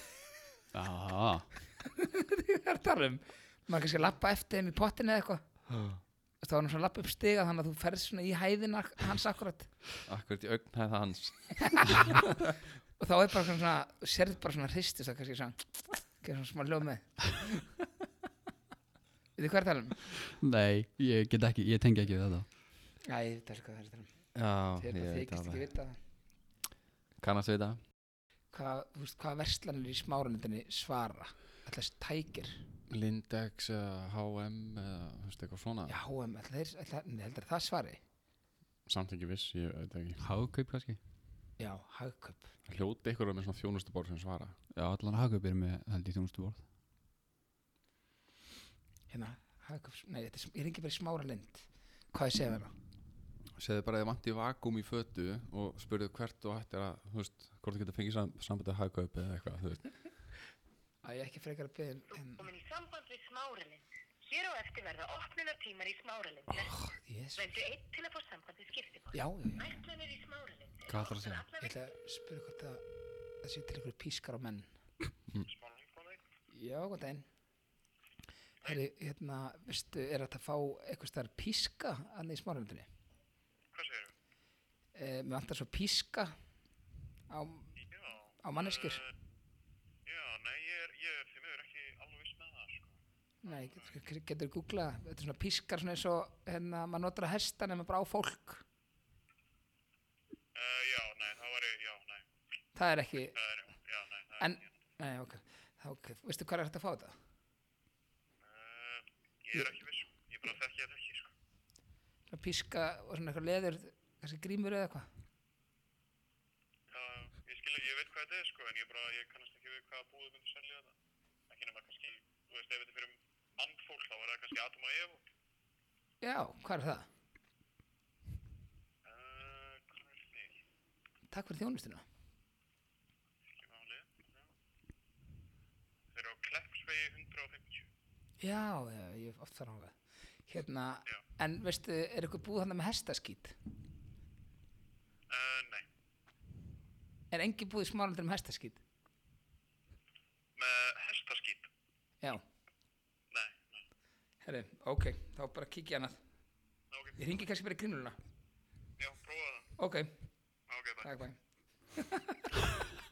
já það er að tala um, maður kannski lappa eftir þeim í pottinu eða eitthvað það var nú svona lapp upp stiga þannig að þú ferð svona í hæðina hans akkurat Akkurat í augn hefði hans og þá er bara svona, þú sérð bara svona hristist það kannski svona, gerð svona smá hljóð með Við þið hvað er að tala um? Nei, ég get ekki, ég tengi ekki við þetta Æ, ég veit alveg hvað það er að tala um Já, Þeir bara þykist ekki vita það Kannast við það? Hvað, þú veist, hvað verslanir í smáralindinni svara? Alltaf tækir Lindex, uh, H&M eða, þú veist, eitthvað svona Já, HM, alltaf, alltaf, heldur það svari? Samt ekki viss, ég veit það ekki Hagkaup kannski? Já, hagköp Hljóti ykkur að vera með svona þjónustubor sem svara Já, allan hagkaup er með held í þjónustuborð Hérna, hagköp, nei, þetta er, sm- ég ringi bara í smáralind Hvað ég segja þarna? Segðu bara að þið vanti vakum í fötu og spurðu hvert og hættir að, þú veist, hvort þú getur fengið sam sambandi að haka upp eða eitthvað, þú veist Æ, ég er ekki frekar að um, byrja en, komin í samband við smáralind. Hér á eftir verða opnunartímar í smáralind. Oh. yes. Vendu einn til að fá samband við skiptibóð. Já, já, já Ætlanir í smáralind. Hvað ætlarðu að segja? Ég ætla að spyrja hvort það það sé til ykkur pískar á menn Já, góð daginn Herri, hérna, veistu, er þetta að fá eitthvað stær píska annað í smáralundinni? Hvað segir þú? Eh, mér vantar svo píska á, Já. eh, á manneskjur Já, nei, ég er, ég er fyrir mér ekki alveg viss með það, sko. Nei, getur, getur googlað það? Þetta er svona pískar svona eins og hérna, maður notar að hesta nema bara á fólk Uh, já, nei, það var ég, já, nei, Það er ekki, það er, já, nei, það en Nei, ok, þá, ok, veistu hvað er þetta að fá þetta? er, uh, ég er ekki viss, sko. ég bara þekki þetta ekki, sko. Svona píska og svona eitthvað leður kannski grímur eða eitthvað Já, ég skilja, ég veit hvað þetta er, sko, en ég bara, ég kannast ekki við hvað búðu myndi selja þetta. Ekki nema kannski, þú veist, ef þetta er fyrir mannfólk, þá var það kannski Atom og Evo. Já, hvað er það? Uh, hvað er þetta ekki? Takk fyrir þjónustuna Ekki máli. já. Þeir eru á Kleppsvegi 150. Já, já, ég hef oft þar ángað Hérna, Já. en veistu, er eitthvað búið þannig með hestaskít? Uh, nei, Er engin búið smálandur með hestaskít? með hestaskýt. Já, Nei, nei, herri, ok, þá bara kíkja annað ok, Ég ringi kannski bara í grínuluna já, prófa það. Ok, Ok, bye. takk bæ